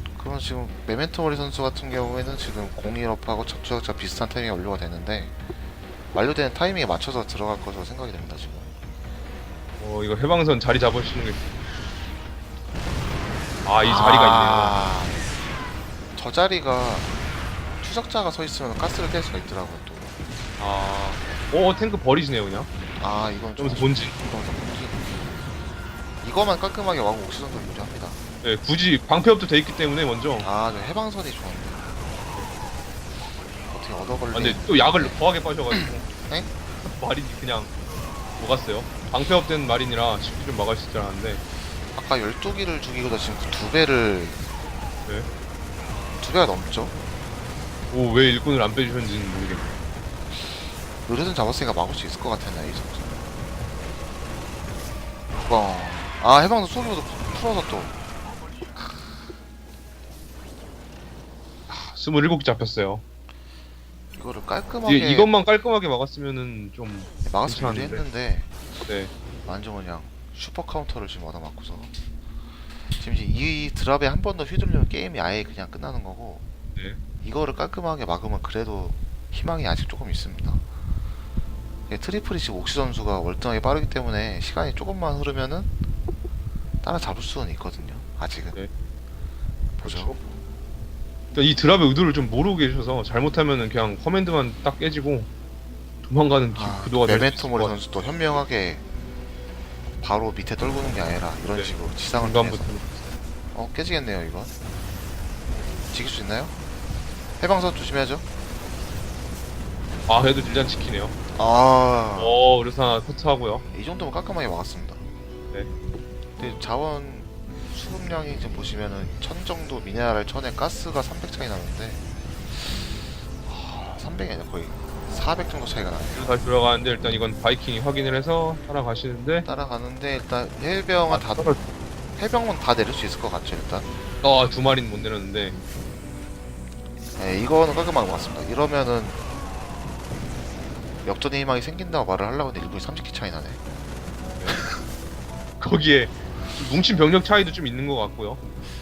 그럼 지금 메멘토 머리 선수 같은 경우에는 지금 01업하고 접촉자 비슷한 타이밍에 완료가 되는데 완료되는 타이밍에 맞춰서 들어갈 것으로 생각이 됩니다 지금 어 이거 해방선 자리 잡으시는 게. 아이 자리가 아, 저 자리가 추적자가 서 있으면 가스를 뗄 수가 있더라고요 또. 있네요. 아, 어 탱크 버리시네요 그냥. 아 이건 좀 그러면서 본진. 이거만 깔끔하게 와고 옥시전도 유리합니다. 예, 굳이 방패업도 돼 있기 때문에 먼저. 아, 저 해방선이 좋은데. 어떻게 얻어 아, 걸리? 근데 또 약을 거하게 빠셔가지고. 네? 마린이 그냥 녹았어요. 방패업 된 마린이라 쉽게 좀 막을 수 있지 않았는데. 아까 12기를 죽이고도 지금 그두 배를 네. 두 배가 넘죠. 오, 왜 일꾼을 안 빼주셨는지는 모르겠네. 의료선 잡았으니까 막을 수 있을 것 같았네 이 정도. 뻥. 아 해방선 소리도 풀어서 또 27개 잡혔어요. 이거를 깔끔하게 이, 이것만 깔끔하게 막았으면은 좀, 막았으면 괜찮은데. 유리했는데 네. 완전 그냥 슈퍼 카운터를 지금 얻어 맞고서 지금 이제 이 드랍에 한 번 더 휘둘리면 게임이 아예 그냥 끝나는 거고 네. 이거를 깔끔하게 막으면 그래도 희망이 아직 조금 있습니다. 예, 트리플이 지금 옥시 선수가 월등하게 빠르기 때문에 시간이 조금만 흐르면은 따라잡을 수는 있거든요. 아직은 네. 보죠. 일단 이 드랍의 의도를 좀 모르고 계셔서 잘못하면은 그냥 커맨드만 딱 깨지고 도망가는 기- 아, 구도가 될수 메멘토 있을 모리 것 선수도 현명하게 바로 밑에 떨구는 게 아니라 이런 네. 식으로 지상을 중간부터 통해서. 어 깨지겠네요 이거. 지킬 수 있나요? 해방선 조심해야죠. 아 그래도 일단 지키네요. 아이 어 의료사 커트하고요. 정도면 깔끔하게 막았습니다. 네. 근데 자원 수급량이 지금 보시면은 천 정도 미네랄 천에 가스가 300 차이 나는데 아, 300이 아니라 거의 400 정도 차이가 나네요 다시 들어가는데 일단 이건 바이킹이 확인을 해서 따라가시는데. 따라가는데 일단 해병은 다 해병은 다 내릴 수 있을 것 같죠 일단? 아두 마리는 못 내렸는데. 네, 이거는 깔끔하게 맞습니다. 이러면은 역전의 희망이 생긴다고 말을 하려고 했는데 일꾼이 30기 차이 나네. 거기에 뭉친 병력 차이도 좀 있는 것 같고요